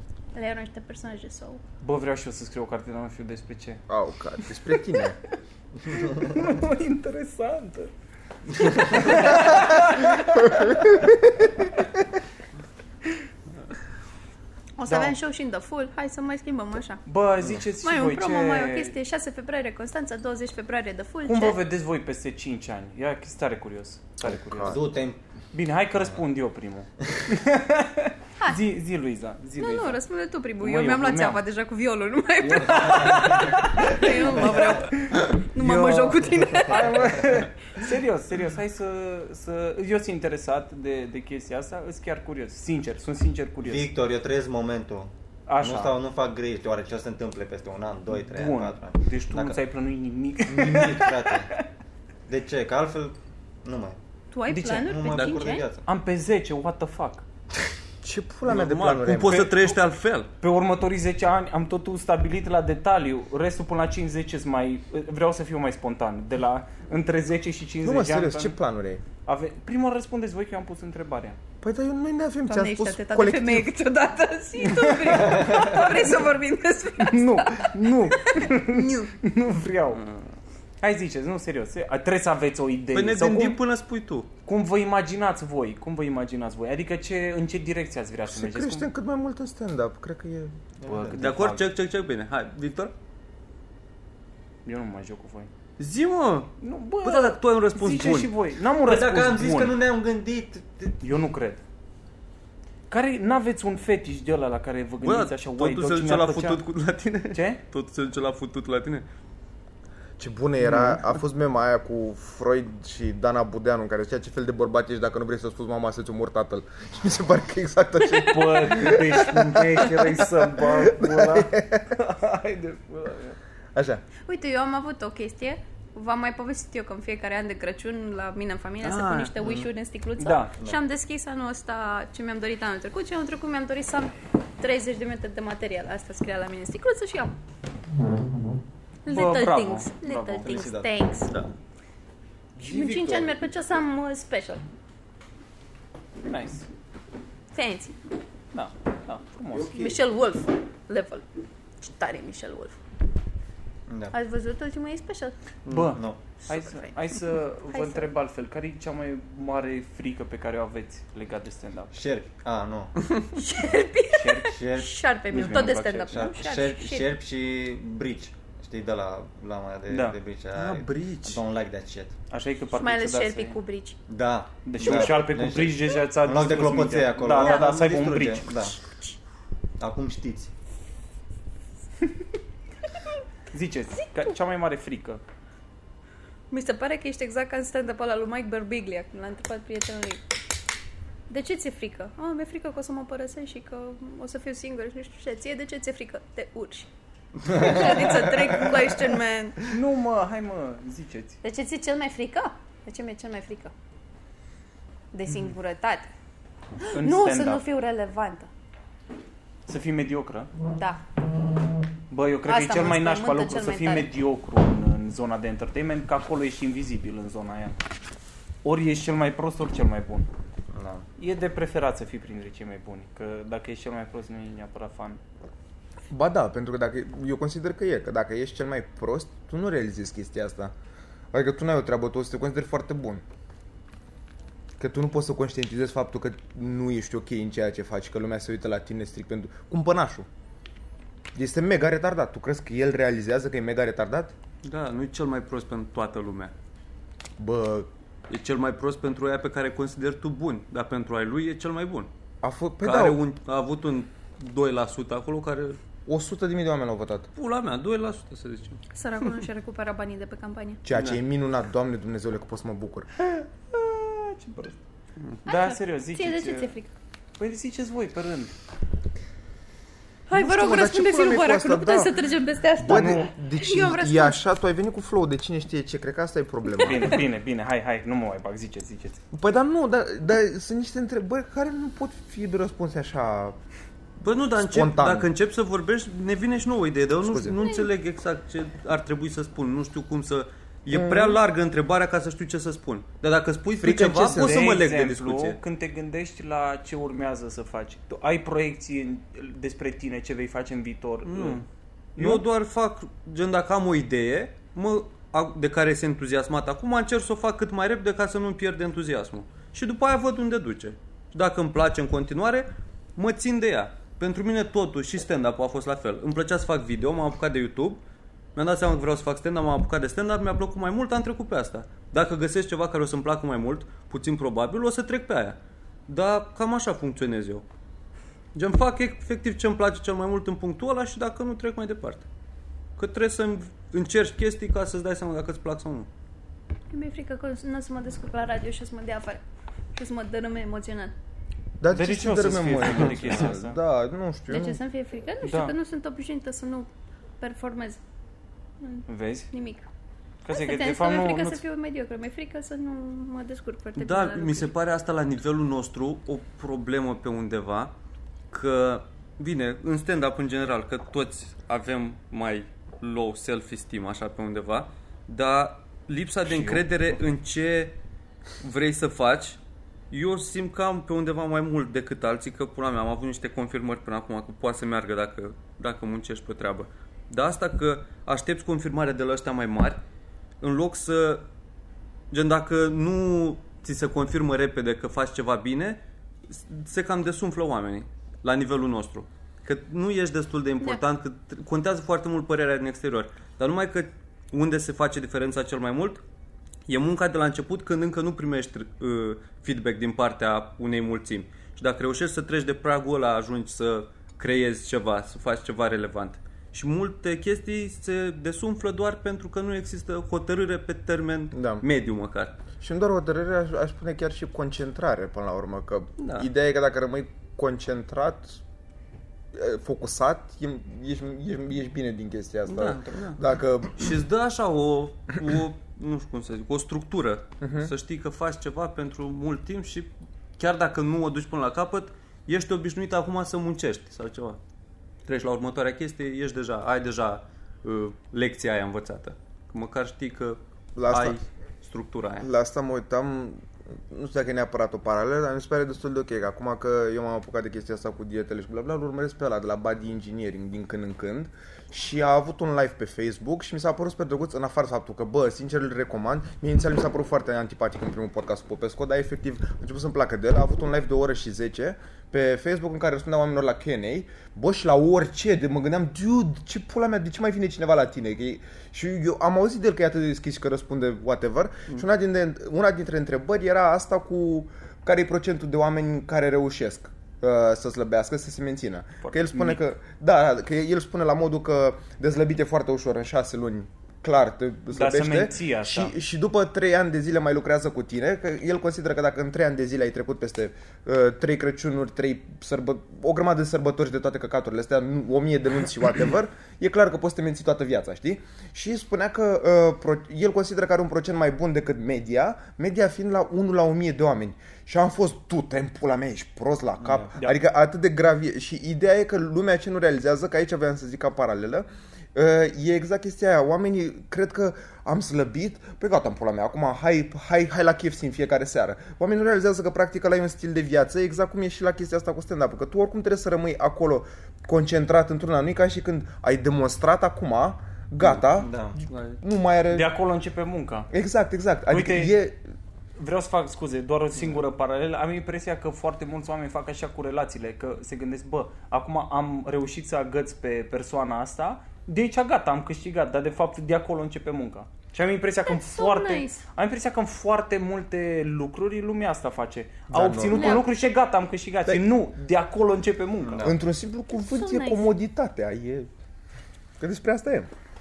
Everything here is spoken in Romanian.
Le erau niște personaje sau... Bă, vreau și eu să scriu o carte, dar nu știu despre ce. Au, ca despre tine. Mă, interesantă. O să Da. avem show și în The Full. Hai să mai schimbăm așa. Da. Bă, ziceți și Mai e un voi promo, ce... mai e o chestie. 6 februarie Constanța, 20 februarie The Full. Cum ce? vă vedeți voi peste 5 ani? Ia, chestie tare curios. Tare Da. curios. Du-te Bine, hai că răspund eu primul. Hai. zi, zi, Luiza. Zi, Nu, Luiza. nu, răspunde tu primul. Mă, eu eu mi-am luat glumeam. țeava deja cu violul, nu mai Eu nu mă vreau. Nu mă, mă Eu- joc cu tine. Hai, mă. serios, serios, hai să, să... Eu sunt interesat de, de chestia asta, sunt chiar curios, sincer, sunt sincer curios. Victor, eu trăiesc momentul. Așa. Nu stau, nu fac griji, oare ce o să se întâmple peste un an, doi, trei, ani, patru Bun, ani. deci tu Dacă- nu ți-ai plănuit nimic. Nimic, frate. De ce? Că altfel nu mai. Tu ai De ce? planuri Nu pe mai de 5 acord de ani? viață. Am pe 10, what the fuck. Ce pula mea de Normal, planuri cum ai, poți mă? să trăiești altfel? Pe următorii 10 ani am totul stabilit la detaliu, restul până la 50 -s mai... Vreau să fiu mai spontan, de la între 10 și 50 Nu mă, ani. serios, ce planuri ai? Ave... Prima răspundeți voi că eu am pus întrebarea. Păi dar eu noi ne avem, ți-am Doamne, ești spus atâta de colectiv. femeie câteodată. Și tu vrei, tu vrei să vorbim despre nu, nu, Nu. nu vreau. Mm. Hai ziceți, nu, serios, se- a- trebuie să aveți o idee. Păi ne sau gândim cum, până spui tu. cum vă imaginați voi, cum vă imaginați voi, adică ce, în ce direcție ați vrea să Să mergeți. creștem Cum... cât mai mult în stand-up, cred că e... Bă, cât De acord? fac. Check, check, check, bine. Hai, Victor? Eu nu mă mai joc cu voi. Zi, mă! Nu, bă, Bă, da, dacă tu ai un răspuns ziceți bun. și voi. N-am un Păi răspuns dacă am zis bun. că nu ne-am gândit, Eu nu cred. Care, n-aveți un fetiș de ăla la care vă Bă, gândiți da, așa, uai, totul dă, se cine duce ar la plăcea? futut cu, la tine? Ce? Totul se duce la futut la tine? Ce bună era, a fost mema aia cu Freud și Dana Budeanu, în care zicea ce fel de bărbat ești dacă nu vrei să spui mama să-ți omor tatăl. Și mi se pare că exact așa. Bă, cât de șmecheră-i să bag pula. Hai de pula mea. Așa. Uite, eu am avut o chestie. V-am mai povestit eu că în fiecare an de Crăciun la mine în familie se Ah, pun niște wish-uri în sticluță Da. și am deschis anul ăsta ce mi-am dorit anul trecut și anul trecut mi-am dorit să am 30 de metri de material. Asta scria la mine în sticluță și am. Little bravo, things, little bravo, things, felicidări. thanks. Da. Și în 5 ani mi-ar plăcea să am uh, special. Nice. Fancy. Da, da, frumos. Michel Wolf level. Ce tare e Michel Wolf. Da. Ați văzut ultimul ei special? Bă, nu. hai să, fain. hai să vă Hai să- întreb altfel. Care e cea mai mare frică pe care o aveți legat de stand-up? Șerpi. A, nu. Șerpi. Șarpe, Nici mi Deci mie tot nu-mi de place stand-up. nu? Șerpi. Da. Șerpi. Șerpi și brici. Știi, de la lama aia de, Da. de brici. Ah, brici. Don't like that shit. Așa e că Și parcă mai e ales Păi, ciudat să- șerpii cu brici. Da. Deci da. un șarpe cu Deci- brici deja ți-a În loc de distrus clopoței mintea. acolo. Da, da, da, nu să ai un distruge. brici. Da. Acum știți. Ziceți, ca- cea mai mare frică. Mi se pare că ești exact ca în stand-up ăla lui Mike Birbiglia, când l-a întrebat prietenul lui. De ce ți-e frică? Ah, mi-e frică că o să mă părăsești și că o să fiu singură și nu știu ce. Ție de ce ți-e frică? Te urci. Adică trec question, man. Nu mă, hai mă, ziceți. De ce ți-e cel mai frică? De ce mi-e cel mai frică? De singurătate. În nu, să stand-up. nu fiu relevantă. Să fii mediocră. Da. Bă, eu cred Asta că e cel mă mai înspăimântă nașpa lucru cel să mai fii tare. mediocru în, în zona de entertainment, că acolo ești invizibil în zona aia. Ori ești cel mai prost, ori cel mai bun. Da. E de preferat să fii printre cei mai buni, că dacă ești cel mai prost nu e neapărat fan. Ba da, pentru că dacă, eu consider că e, că dacă ești cel mai prost, tu nu realizezi chestia asta. Adică tu n-ai o treabă, tu o să te consideri foarte bun. Că tu nu poți să conștientizezi faptul că nu ești ok în ceea ce faci, că lumea se uită la tine strict pentru... Cum pănașul. Este mega retardat. Tu crezi că el realizează că e mega retardat? Da, nu e cel mai prost pentru toată lumea. Bă, E cel mai prost pentru aia pe care consideri tu bun, dar pentru ai lui e cel mai bun. a fost... Păi Păi care da, da. un, a avut un 2% acolo care... 100 de mii de oameni au votat. Pula mea, 2% să zicem. Săracul nu și-a recuperat banii de pe campanie. Ceea Da. ce e minunat, Doamne Dumnezeule, că pot să mă bucur. A, ce prost. Da, serios, Ție de ziceți. ce ți-e frică? Păi ziceți voi pe rând. Hai, Nu vă știu, rog, mă, dar ce răspundeți-l pula mea voi, e cu că nu asta? putem Da. să trecem peste asta. Bă, de, deci Eu am răspuns. e așa, tu ai venit cu flow de cine știe ce, cred că asta e problema. Bine, bine, bine, hai, hai, nu mă mai bag, ziceți, ziceți. Păi dar nu, dar, dar sunt niște întrebări care nu pot fi de răspunse așa. Bă, Păi nu, dar încep, Spontan. dacă încep să vorbești, ne vine și nouă idee, dar eu nu, Scuze. nu înțeleg exact ce ar trebui să spun. Nu știu cum să E prea largă întrebarea ca să știu ce să spun. Dar dacă spui Frică tu ceva, ce să- pot să De mă leg de exemplu, discuție. când te gândești la ce urmează să faci, tu ai proiecții în, despre tine, ce vei face în viitor? Nu. Eu doar fac, gen dacă am o idee mă, a- de care sunt entuziasmat acum, încerc să o fac cât mai repede ca să nu-mi pierd entuziasmul. Și după aia văd unde duce. Și dacă îmi place în continuare, mă țin de ea. Pentru mine totul și stand-up a fost la fel. Îmi plăcea să fac video, m-am apucat de YouTube, mi-am dat seama că vreau să fac stand-up, m-am apucat de stand-up, mi-a plăcut mai mult, am trecut pe asta. Dacă găsesc ceva care o să-mi placă mai mult, puțin probabil, o să trec pe aia. Dar cam așa funcționez eu. Gen fac efectiv ce îmi place cel mai mult în punctul ăla și dacă nu trec mai departe. Că trebuie să încerci chestii ca să-ți dai seama dacă îți plac sau nu. Mi-e frică că nu o să mă descurc la radio și o să mă dea afară. Și o să mă dărâme emoțional. Dar De ce ce se o să-ți dărâme, fie mă, frică de emoțional? chestia asta? Da, nu știu. De nu- ce să-mi fie frică? Nu știu, Da. că nu sunt obișnuită să nu performez Vezi? nimic. Că Asta se că te-am de zis că fapt mi-e nu, frică nu să fiu mediocru, mi-e frică să nu mă descurc foarte bine Da, la mi se lucruri. pare asta la nivelul nostru o problemă pe undeva că, bine, în stand-up în general, că toți avem mai low self-esteem așa pe undeva, dar lipsa de încredere în ce vrei să faci, eu simt că am pe undeva mai mult decât alții, că pula mea, am avut niște confirmări până acum că poate să meargă dacă, dacă muncești pe treabă. Dar asta că aștepți confirmarea de la ăștia mai mari, în loc să Gen, dacă nu ți se confirmă repede că faci ceva bine, se cam desumflă oamenii la nivelul nostru. Că nu ești destul de important, că tr- contează foarte mult părerea din exterior. Dar numai că unde se face diferența cel mai mult e munca de la început când încă nu primești uh, feedback din partea unei mulțimi. Și dacă reușești să treci de pragul ăla, ajungi să creezi ceva, să faci ceva relevant. Și multe chestii se desumflă doar pentru că nu există hotărâre pe termen Da. mediu măcar. Și nu doar hotărâre, aș, aș spune chiar și concentrare până la urmă, că da. Da. ideea e că dacă rămâi concentrat, e, focusat, e- ești, ești, ești bine din chestia asta. Da, da. Dacă Și îți dă așa o, o nu știu cum să zic, o structură. Mhm. Uh-huh. Să știi că faci ceva pentru mult timp și chiar dacă nu o duci până la capăt, ești obișnuit acum să muncești sau ceva. Treci la următoarea chestie, ești deja, ai deja uh, lecția aia învățată. Că măcar știi că La la asta- ai structura aia. la asta mă uitam, nu știu dacă e neapărat o paralelă, dar mi se pare destul de ok, că acum că eu m-am apucat de chestia asta cu dietele și bla bla, îl urmăresc pe ăla de la Body Engineering din când în când și a avut un live pe Facebook și mi s-a părut super drăguț, în afară faptul că, bă, sincer îl recomand, mie inițial mi s-a părut foarte antipatic în primul podcast cu Popescu, dar efectiv a început să-mi placă de el, a avut un live de o oră și 10 pe Facebook în care răspundea oamenilor la Q&A, bă, și la orice, de mă gândeam, dude, ce pula mea, de ce mai vine cineva la tine? Că e... Și eu am auzit de el că e atât de deschis și că răspunde whatever mm. și una, din, una dintre întrebări era asta cu care e procentul de oameni care reușesc uh, să slăbească, să se mențină. Că el spune că, da, da, că el spune la modul că dezlăbite foarte ușor în șase luni, clar, te slăbește. menții asta. Și, și după 3 ani de zile mai lucrează cu tine, că el consideră că dacă în 3 ani de zile ai trecut peste uh, 3 Crăciunuri, 3 sărbă, o grămadă de sărbători și de toate căcaturile astea, nu- 1000 de nunți și whatever, e clar că poți să te menții toată viața, știi? Și spunea că uh, pro, el consideră că are un procent mai bun decât media, media fiind la 1 la 1000 de oameni. Și am fost, tu, tempula mea, ești prost la cap. Da. Adică atât de grav e. Și ideea e că lumea ce nu realizează, că aici aveam să zic ca paralelă, Uh, E exact chestia aia. Oamenii cred că am slăbit. Păi gata, în pula mea. Acum hai, hai, hai la KFC în fiecare seară. Oamenii nu realizează că practic ăla e un stil de viață, exact cum e și la chestia asta cu stand-up. Că tu oricum trebuie să rămâi acolo concentrat într-un anumit ca și când ai demonstrat acum, gata, Da. nu mai are... De acolo începe munca. Exact, exact. Adică Uite- e... Vreau să fac scuze, doar o singură paralelă. Am impresia că foarte mulți oameni fac așa cu relațiile, că se gândesc, bă, acum am reușit să agăț pe persoana asta, de aici gata, am câștigat, dar de fapt de acolo începe munca. Și am impresia că în That's so foarte nice. am impresia că în foarte multe lucruri lumea asta face. Da, Au nu. obținut un Da. lucru și e gata, am câștigat. Și nu, de acolo începe munca. Da. Într-un simplu cuvânt So e nice. comoditatea. E... Că despre asta e.